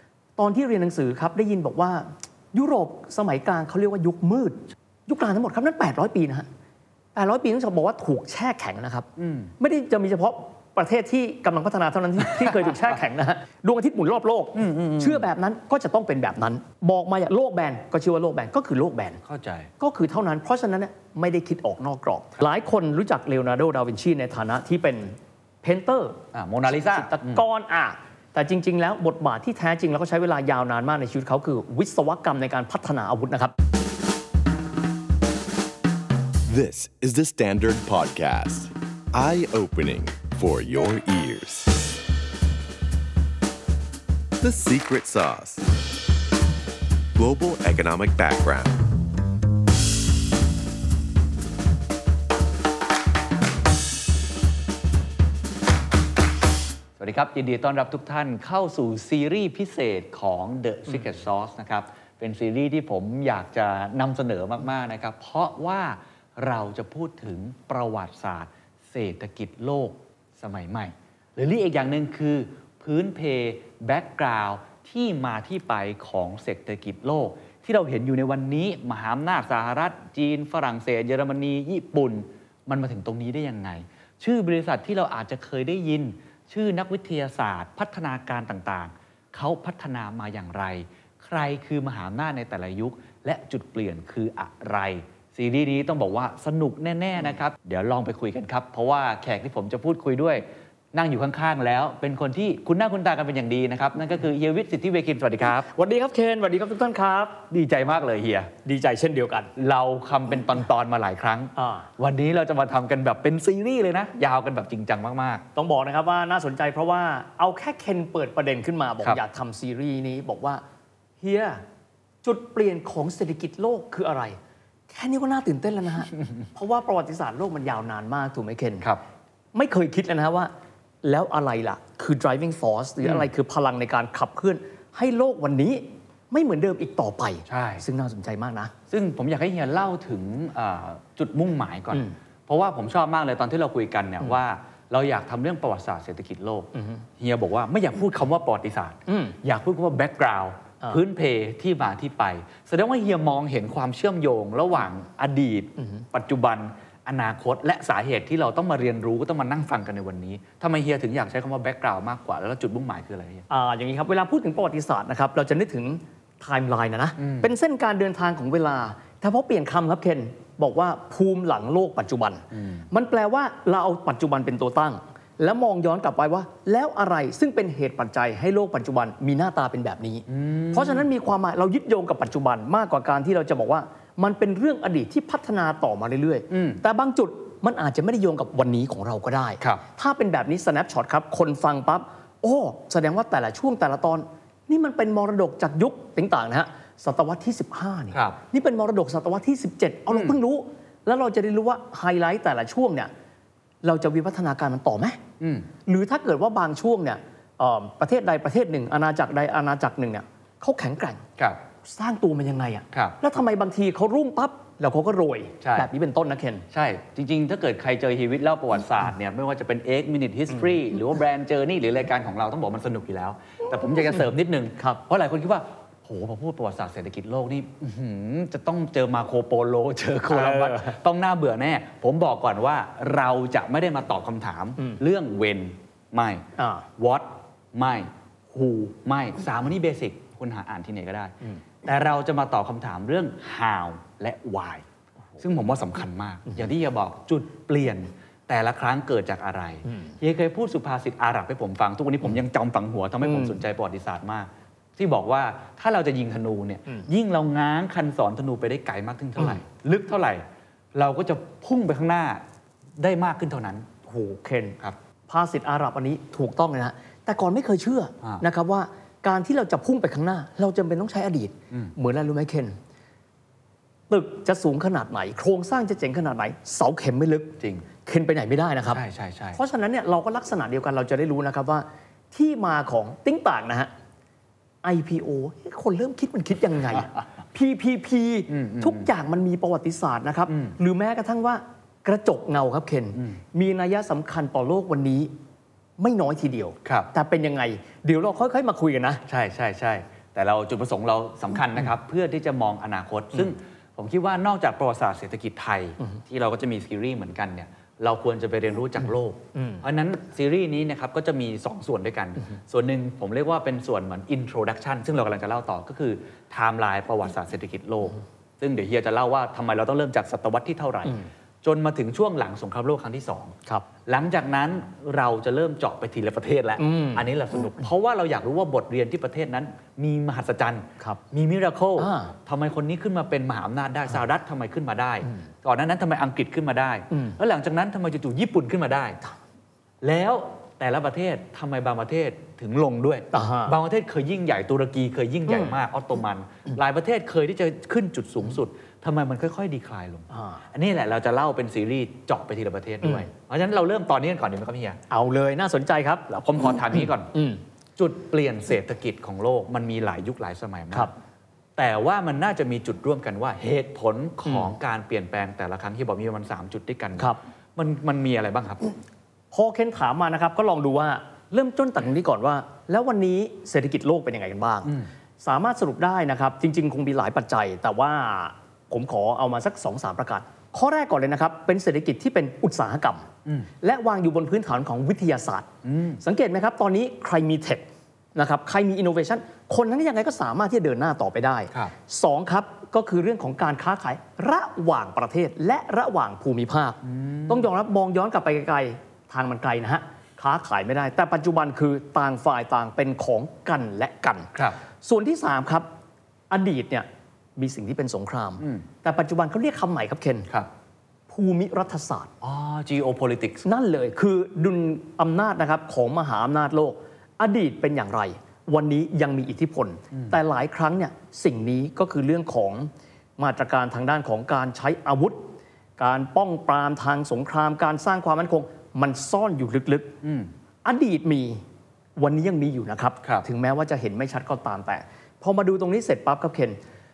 ตอนที่เรียนหนังสือครับได้ยินบอกว่า ยุโรปสมัยกลางเขาเรียกว่ายุคมืด ยุคกลางทั้งหมดครับนั่น 800 ปีนะฮะ800 ปีต้องบอกว่าถูกแช่แข็งนะครับ อืม ไม่ได้จะมีเฉพาะประเทศที่กำลังพัฒนาเท่านั้นที่ ที่เคยถูกแช่แข็งนะฮะดวงอาทิตย์หมุนรอบโลก อืมอืมอืม เชื่อแบบนั้นก็จะต้องเป็นแบบนั้น บอกมาอย่างโลกแบนก็เชื่อว่าโลกแบนก็คือโลกแบน เข้าใจ ก็คือเท่านั้น เพราะฉะนั้นเนี่ยไม่ได้คิดออกนอกกรอบ หลายคนรู้จักเลโอนาร์โด ดาวินชีในฐานะที่เป็นเพนเตอร์ อ่าโมนาลิซา ตะกอนอ่ะแต่จริง ๆ แล้วบทบาทที่แท้จริงแล้วก็ใช้เวลายาวนานมากในชีวิตเขาคือวิศวกรรมในการพัฒนาอาวุธนะครับ This is the Standard Podcast. Eye opening for your ears. The Secret Sauce Global Economic Background. สวัสดีครับ ยินดีต้อนรับทุกท่านเข้าสู่ซีรีส์พิเศษของ The Secret Sauce นะครับ เป็นซีรีส์ที่ผมอยากจะนำเสนอมาก ๆ นะครับ เพราะว่าเราจะพูดถึงประวัติศาสตร์ เศรษฐกิจโลกสมัยใหม่ หรือเรียกอีกอย่างหนึ่งคือ พื้นเพแบ็กกราวที่มาที่ไปของเศรษฐกิจโลก ที่เราเห็นอยู่ในวันนี้ มหาอำนาจสหรัฐ จีน ฝรั่งเศส เยอรมนี ญี่ปุ่น มันมาถึงตรงนี้ได้ยังไง ชื่อบริษัทที่เราอาจจะเคยได้ยิน ชื่อนักวิทยาศาสตร์ พัฒนาการต่างๆ เขาพัฒนามาอย่างไร ใครคือมหาอำนาจในแต่ละยุค และจุดเปลี่ยนคืออะไร ซีรีส์นี้ต้องบอกว่าสนุกแน่ ๆ นะครับ เดี๋ยวลองไปคุยกันครับ เพราะว่าแขกที่ผมจะพูดคุยด้วย นั่งอยู่ข้าง ๆ แล้ว เป็นคนที่คุณหน้าคุณตากันเป็นอย่างดีนะครับ นั่นก็คือเฮียวิทย์สิทธิเวคินสวัสดีครับ สวัสดีครับเคนสวัสดีครับทุกท่านครับ ดีใจมากเลยเฮีย ดีใจเช่นเดียวกัน เราคำเป็นตอนๆมาหลายครั้ง อ่า วันนี้เราจะมาทำกันแบบเป็นซีรีส์เลยนะ ยาวกันแบบจริงจังมาก ต้องบอกนะครับว่าน่าสนใจเพราะว่าเอาแค่เคนเปิดประเด็นขึ้นมา บอก ครับ อยากทำซีรีส์นี้บอกว่าเฮียจุดเปลี่ยนของเศรษฐกิจโลกคืออะไร แค่นี้ก็น่าตื่นเต้นแล้วนะฮะ เพราะว่าประวัติศาสตร์โลกมันยาวนานมากถูกไหมเคน ๆ ครับ ไม่เคยคิดเลยนะฮะว่า แล้วอะไรล่ะ คือ driving force หรืออะไรคือพลังในการขับเคลื่อน ให้โลกวันนี้ไม่เหมือนเดิมอีกต่อไป ใช่ ซึ่งน่าสนใจมากนะ ซึ่งผมอยากให้เฮียเล่าถึงเอ่อจุดมุ่งหมายก่อน อืม เพราะว่าผมชอบมากเลยตอนที่เราคุยกันเนี่ยว่าเราอยากทำเรื่องประวัติศาสตร์เศรษฐกิจโลกเฮียบอกว่าไม่อยากพูดคำว่าประวัติศาสตร์ อืม อยากพูดคำว่าแบ็กกราวด์ อ่า พื้นเพที่มาที่ไป แสดงว่าเฮียมองเห็นความเชื่อมโยงระหว่างอดีต ปัจจุบัน อนาคต และสาเหตุที่เราต้องมาเรียนรู้ก็ต้องมานั่งฟังกันในวันนี้ทำไมเฮียถึงอยากใช้คำว่าแบ็กกราวด์มากกว่าแล้วจุดมุ่งหมายคืออะไรเฮีย อ่าอย่างนี้ครับ เวลาพูดถึงประวัติศาสตร์นะครับ เราจะนึกถึงไทม์ไลน์นะนะ เป็นเส้นการเดินทางของเวลา แต่พอเปลี่ยนคำครับเคน บอกว่าภูมิหลังโลกปัจจุบัน มันแปลว่าเราเอาปัจจุบันเป็นตัวตั้ง แล้วมองย้อนกลับไปว่า แล้วอะไรซึ่งเป็นเหตุปัจจัยให้โลกปัจจุบันมีหน้าตาเป็นแบบนี้ เพราะฉะนั้นมีความหมายเรายึดโยงกับปัจจุบันมากกว่าการที่เราจะบอกว่า มันเป็นเรื่องอดีตที่พัฒนาต่อมาเรื่อย อืม ๆ แต่บางจุดมันอาจจะไม่ได้โยงกับวันนี้ของเราก็ได้ ครับ ถ้าเป็นแบบนี้ snapshot ครับ คนฟังปั๊บ โอ้ แสดงว่าแต่ละช่วงแต่ละตอน นี่มันเป็นมรดกจากยุคต่างๆนะฮะ ศตวรรษที่ 15 นี่ ครับ นี่เป็นมรดกศตวรรษที่ 17 เอาเราเพิ่งรู้ แล้วเราจะได้รู้ว่าไฮไลท์แต่ละช่วงเนี่ย เราจะวิวัฒนาการมันต่อไหม อืม หรือถ้าเกิดว่าบางช่วงเนี่ยเอ่อประเทศใดประเทศหนึ่ง อาณาจักรใดอาณาจักรหนึ่งเนี่ยเขาแข็งแกร่ง ครับ สร้างตัวมันยังไงอะ ครับ แล้วทำไมบางทีเขารุ่งปั๊บแล้วเขาก็โรย ใช่ แบบนี้เป็นต้นนะเคน ใช่ จริง ๆ ถ้าเกิดใครเจอฮีวิตเล่าประวัติศาสตร์เนี่ยไม่ว่าจะเป็น 8 minute history หรือว่าแบรนด์เจอร์นี่หรือรายการของเราต้องบอกมันสนุกอยู่แล้ว แต่ผมอยากจะเสริมนิดนึง ครับ เพราะหลายคนคิดว่าโหพอพูดประวัติศาสตร์เศรษฐกิจโลกนี่อื้อหือจะต้องเจอมาโคโปโล เจอโคลัมบัส เออ ต้องน่าเบื่อแน่ ผมบอกก่อนว่าเราจะไม่ได้มาตอบคำถามเรื่อง when ไม่ อ่า what ไม่ who ไม่สามอันนี้เบสิกคุณหาอ่านที่ไหนก็ได้ แต่เราจะมาตอบคำถามเรื่อง how และ why ซึ่งผมว่าสำคัญมาก อย่างที่เฮียบอกจุดเปลี่ยน แต่ละครั้งเกิดจากอะไรเฮียเคยพูดสุภาษิตอาหรับให้ผมฟัง ทุกวันนี้ผมยังจำฝังหัวทำให้ผม อืม สนใจประวัติศาสตร์มาก ที่บอกว่าถ้าเราจะยิงธนูเนี่ยยิ่งเราง้างคันสอนธนูไปได้ไกลมากขึ้นเท่าไหร่ ลึกเท่าไหร่ เราก็จะพุ่งไปข้างหน้าได้มากขึ้นเท่านั้น โอ้โหเคน ครับ ภาษิตอาหรับอันนี้ถูกต้องเลยนะ แต่ก่อนไม่เคยเชื่อ อ่า นะครับว่าการที่เราจะพุ่งไปข้างหน้า เราจำเป็นต้องใช้อดีต เหมือนอะไรรู้ไหมเคน ตึกจะสูงขนาดไหน โครงสร้างจะเจ๋งขนาดไหน เสาเข็มไม่ลึก จริง เคนไปไหนไม่ได้นะครับ ใช่ใช่ใช่ เพราะฉะนั้นเนี่ยเราก็ลักษณะเดียวกันเราจะได้รู้นะครับว่าที่มาของติ้งต่างนะฮะ IPO เฮ้ยคนเริ่มคิดมันคิด ยังไงอะ PPP ทุกอย่างมันมีประวัติศาสตร์นะครับ หรือแม้กระทั่งว่ากระจกเงาครับเคน มีนัยสำคัญต่อโลกวันนี้ ไม่น้อยทีเดียว ครับ แต่เป็นยังไง เดี๋ยวเราค่อย ๆ มาคุยกันนะ ใช่ใช่ใช่แต่เราจุดประสงค์เราสำคัญนะครับ เพื่อที่จะมองอนาคต ซึ่งผมคิดว่านอกจากประวัติศาสตร์เศรษฐกิจไทย ที่เราก็จะมีซีรีส์เหมือนกันเนี่ยเราควรจะไปเรียนรู้จากโลก เพราะฉะนั้นซีรีส์นี้นะครับก็จะมี 2 ส่วนด้วยกัน ส่วนหนึ่งผมเรียกว่าเป็นส่วนเหมือนอินโทรดักชันซึ่งเรากำลังจะเล่าต่อก็คือไทม์ไลน์ประวัติศาสตร์เศรษฐกิจโลก ซึ่งเดี๋ยวเฮียจะเล่าว่าทำไมเราต้องเริ่มจากศตวรรษที่เท่าไหร่ จนมาถึงช่วงหลังสงครามโลกครั้งที่สอง ครับ หลังจากนั้นเราจะเริ่มเจาะไปทีละประเทศแล้ว อันนี้แหละสนุก เพราะว่าเราอยากรู้ว่าบทเรียนที่ประเทศนั้น มีมหัศจรรย์ ครับ มีมิราเคิล อ่า ทำไมคนนี้ขึ้นมาเป็นมหาอำนาจได้สหรัฐทำไมขึ้นมาได้ ก่อนหน้านั้นทำไมอังกฤษขึ้นมาได้ อืม แล้วหลังจากนั้นทำไมจู่ๆญี่ปุ่นขึ้นมาได้ แล้วแต่ละประเทศทำไมบางประเทศถึงลงด้วย อ่าฮะ บางประเทศเคยยิ่งใหญ่ตุรกีเคยยิ่งใหญ่มากออตโตมัน หลายประเทศเคยที่จะขึ้นจุดสูงสุดทำไมมันค่อยๆ ดีคลายลง อ่า อันนี้แหละเราจะเล่าเป็นซีรีส์เจาะไปทีละประเทศด้วย เพราะฉะนั้นเราเริ่มตอนนี้กันก่อนดีไหมครับพี่เฮีย เอาเลยน่าสนใจครับ แล้วผมขอถามนี้ก่อน อืม จุดเปลี่ยนเศรษฐกิจของโลกมันมีหลายยุคหลายสมัยมา ครั ก บ แต่ว่ามันน่าจะมีจุดร่วมกันว่าเหตุผลของการเปลี่ยนแปลงแต่ละครั้งที่บอกมีประมาณสามจุดด้วยกัน ครับ มันมันมีอะไรบ้างครับ พอเคนถามมานะครับก็ลองดูว่าเริ่มต้นจากตรงนี้ก่อนว่า แล้ววันนี้เศรษฐกิจโลกเป็นยังไงกันบ้าง สามารถสรุปได้นะครับ จริง ๆ คงมีหลายปัจจัย แต่ว่าผมขอเอามาสัก 2-3สามประการข้อแรกก่อนเลยนะครับ เป็นเศรษฐกิจที่เป็นอุตสาหกรรม และวางอยู่บนพื้นฐานของวิทยาศาสตร์ สังเกตไหมครับ ตอนนี้ใครมีเทคนะครับใครมีอินโนเวชันคนนั้นยังไงก็สามารถที่จะเดินหน้าต่อไปได้ ครับ สองครับก็คือเรื่องของการค้าขายระหว่างประเทศและระหว่างภูมิภาค ต้องยอมรับมองย้อนกลับไปไกลๆ ทางมันไกลนะฮะ ค้าขายไม่ได้ แต่ปัจจุบันคือต่างฝ่ายต่างเป็นของกันและกัน ครับ ส่วนที่ 3 ครับ อดีตเนี่ยมีสิ่งที่เป็นสงคราม อืม แต่ปัจจุบันเขาเรียกคำใหม่ครับเคน ครับ ภูมิรัฐศาสตร์ อ๋อ geopolitics นั่นเลยคือดุลอำนาจนะครับของมหาอำนาจโลก อดีตเป็นอย่างไร วันนี้ยังมีอิทธิพล แต่หลายครั้งเนี่ยสิ่งนี้ก็คือเรื่องของมาตรการทางด้านของการใช้อาวุธ การป้องปรามทางสงคราม การสร้างความมั่นคง มันซ่อนอยู่ลึก อืม ๆ อดีตมีวันนี้ยังมีอยู่นะครับ ครับ ถึงแม้ว่าจะเห็นไม่ชัดก็ตามแต่ พอมาดูตรงนี้เสร็จปั๊บครับเคน